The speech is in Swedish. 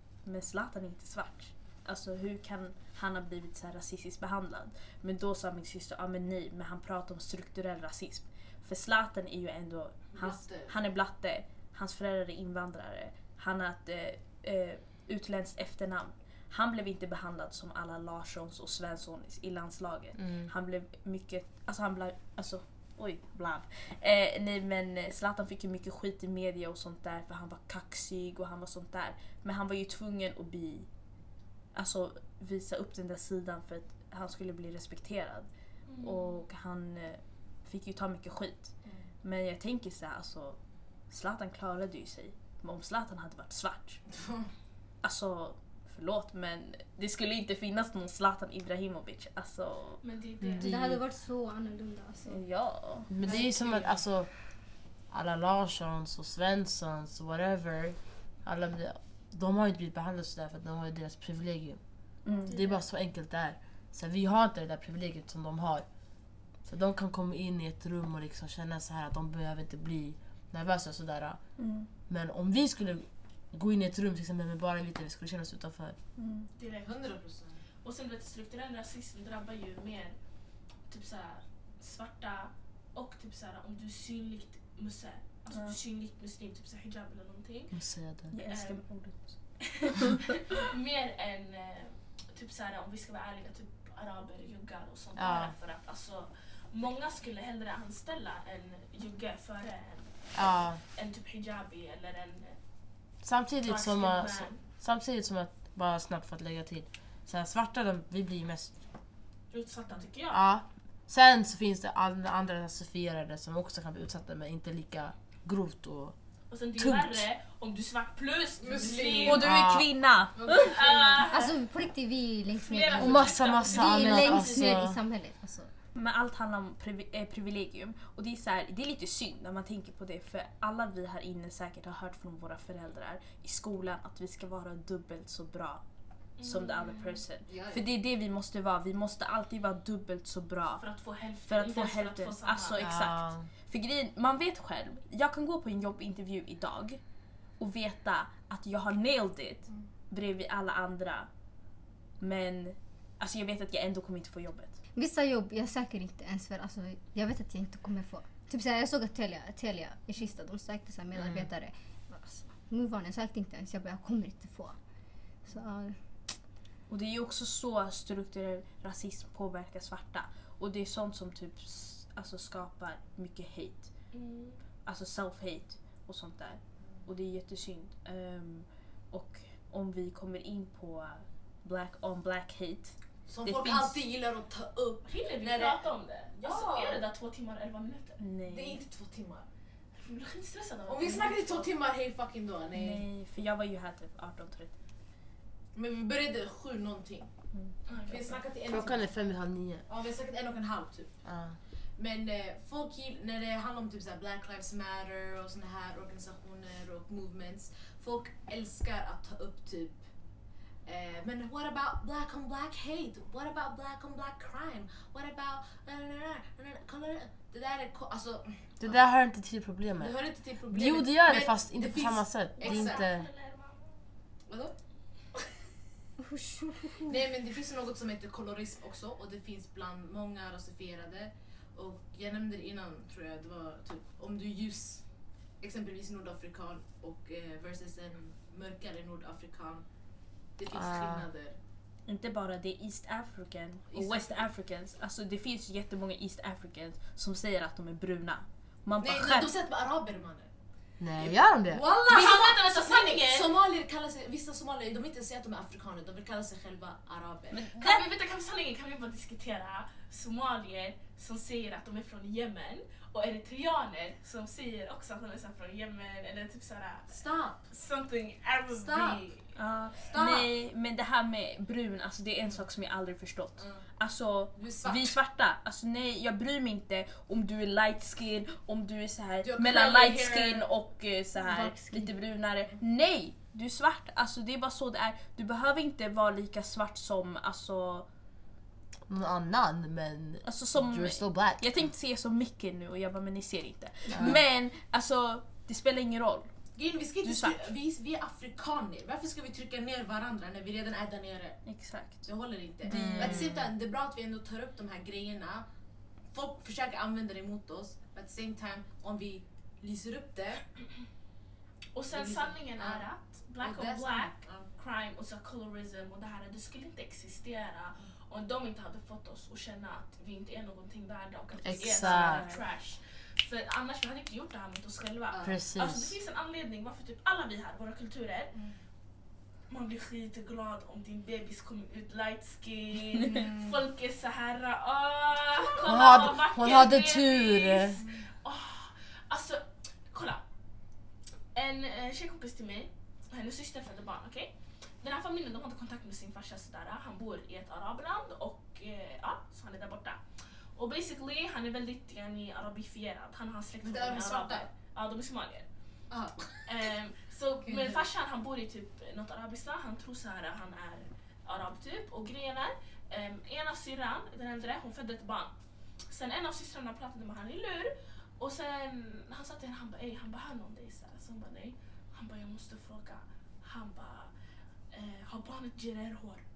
Men Zlatan är inte svart. Alltså hur kan han ha blivit så här rasistiskt behandlad? Men då sa min syster, ja ah, men nej, men han pratar om strukturell rasism. För Zlatan är ju ändå, hans, Blatte. han är blatte, hans föräldrar är invandrare, han har ett eh, eh, utländskt efternamn. Han blev inte behandlad som alla Larssons och Svensson i landslaget. Mm. Han blev mycket, alltså han blev, alltså oj, blab. Eh, nej men eh, Zlatan fick ju mycket skit i media och sånt där för han var kaxig och han var sånt där. Men han var ju tvungen att bli, alltså visa upp den där sidan för att han skulle bli respekterad. Mm. Och han eh, fick ju ta mycket skit. Men jag tänker så här, alltså Zlatan klarade ju sig. Men om Zlatan hade varit svart, alltså förlåt men det skulle inte finnas någon Zlatan Ibrahimovic. Alltså, Men det är det. Mm. Det hade varit så annorlunda alltså. ja. Men det är ju som att alltså, alla Larssons och Svenssons och whatever, alla, blir- de har ju inte blivit behandlade sådär för att de har ju deras privilegium. Mm. Det är bara så enkelt det är. Så vi har inte det där privilegiet som de har. Så de kan komma in i ett rum och liksom känna så här att de behöver inte bli nervösa och sådär. Mm. Men om vi skulle gå in i ett rum till exempel med bara vita, vi skulle känna oss utanför. Mm. Direkt. 100 procent. Och sen vet du, strukturell rasism drabbar ju mer typ såhär svarta och typ såhär om du är synligt musse. Alltså är synligt muslim, typ såhär hijab eller någonting. Jag säger det. Jag älskar ordet. mer än eh, typ såhär om vi ska vara ärliga, typ araber, juggar och sånt Ja. där. För att alltså många skulle hellre anställa en jugge före en, Ja. en typ hijabi eller en Samtidigt som, man. samtidigt som att, bara snabbt för att lägga till, så här, svarta de, vi blir mest utsatta tycker jag. Ja. Sen så finns det alla andra rasifierade som också kan bli utsatta men inte lika grovt och... Och sen det är värre om du är svart plus Muslim. Och du är Ja. kvinna! Ah, Alltså på riktigt, vi är längst ner. Och massa massa Vi är längst Alltså, ner i samhället. Alltså. Men allt handlar om privi- eh, privilegium. Och det är, så här, det är lite synd när man tänker på det för alla vi här inne säkert har hört från våra föräldrar i skolan att vi ska vara dubbelt så bra som the other person. Ja, För det är det vi måste vara. Vi måste alltid vara dubbelt så bra. För att få hälften. För att få hälften. Alltså, exakt. ja. För grejen, man vet själv. Jag kan gå på en jobbintervju idag och veta att jag har nailed it bredvid alla andra. Men alltså jag vet att jag ändå kommer inte få jobbet. Vissa jobb jag söker inte ens för alltså, jag vet att jag inte kommer få. Typ såhär, jag såg att Telia, Telia i Kista, de sökte så här medarbetare. Alltså, move on, jag sökte inte ens. Jag bara, jag kommer inte få. Så, ja. Och det är ju också så strukturell rasism påverkar svarta. Och det är sånt som typ alltså skapar mycket hate. Mm. Alltså self-hate och sånt där. Och det är jättesynd. Ehm, och om vi kommer in på black on black hate. Som Det folk finns- alltid gillar att ta upp. Hinner vi När det- om det? Ja. är det där två timmar elva minuter? Nej. Det är inte två timmar. Jag blir skitstressad av Om vi snackar i två timmar, hej fucking då. Nej. Nej, för jag var ju här typ 18.30. Men vi började sju någonting. Ah, Vi har okej. snackat i en Klockan är fem i halv nio. Ja, vi har snackat en och en halv typ. Ja. Men eh, folk när det handlar om typ såhär Black Lives Matter och såna här organisationer och movements. Folk älskar att ta upp typ eh, men what about black on black hate? What about black on black crime? What about... Kolla det. Det där är... Alltså, Det där hör inte till det problemet. hör inte till problemet. Jo det gör det fast inte det på finns- samma sätt. Det är inte... Vadå? Nej men det finns något som heter kolorism också och det finns bland många rasifierade. Och jag nämnde det innan tror jag, det var typ om du är ljus, exempelvis nordafrikan och eh, versus en mörkare nordafrikan. Det finns Ah. skillnader. Inte bara det, East African och East West Africans. Alltså det finns jättemånga East Africans som säger att de är bruna. Man bara Nej, nej skärp de säger att de är araber mannen. Nej, gör de det? Wallah! Vänta, vänta, vänta, sanningen! Somalier kallar sig, vissa somalier de vill inte säga att de är afrikaner, de vill kalla sig själva araber. Men Kan det, vi, vänta, kan vi sanningen kan vi bara diskutera somalier som säger att de är från Yemen och eritreaner som säger också att de är från Yemen eller typ såhär Stop! something Arabic. Stop. Stop. nej, men det här med brun, alltså det är en sak som jag aldrig förstått. Mm. Alltså är svart. vi svarta, alltså nej jag bryr mig inte om du är light skin, om du är så här Du mellan light skin och eh, så här lite brunare. Nej! Du är svart, alltså det är bara så det är. Du behöver inte vara lika svart som, alltså, Någon annan men... alltså som You're still black. Jag tänkte säga som Micke nu och jag bara men ni ser inte. Men alltså det spelar ingen roll. Grejen, vi, ska inte vi, vi är afrikaner, varför ska vi trycka ner varandra när vi redan är där nere? Exakt. Det håller inte. Det- Men at the same time, det är bra att vi ändå tar upp de här grejerna. Folk försöker använda det emot oss, but at the same time, om vi lyser upp det... Och sen sanningen är att black on black crime och så colorism och det här det skulle inte existera om de inte hade fått oss att känna att vi inte är någonting värda och att vi är sådana trash. För annars vi hade inte gjort det här mot oss själva. Precis. Alltså det finns en anledning varför typ alla vi här, våra kulturer, Mm. man blir skitglad om din bebis kommer ut light skin. Folk är så här, åh, kolla Hon vad hade, vacker hon hade bebis." tur. Åh, alltså, kolla. En eh, tjejkompis till mig, hennes syster födde barn, okej? Den här familjen de har inte kontakt med sin farsa sådär. Han bor i ett arabland och eh, ja, så han är där borta. Och basically, han är väldigt yani, arabifierad. Han har släkt är de svarta? Ja, de är somalier. Ah. Ehm, så Gud. men farsan han bor i typ något arabiskt land, han tror så här han är arab typ. Och grejen är, um, ena syrran, den äldre, hon födde ett barn. Sen en av systrarna pratade med han i lur och sen han sa till henne, han bara han hör någon dig så hon bara nej. Han bara jag måste fråga. Han bara eh, har barnet gererhår?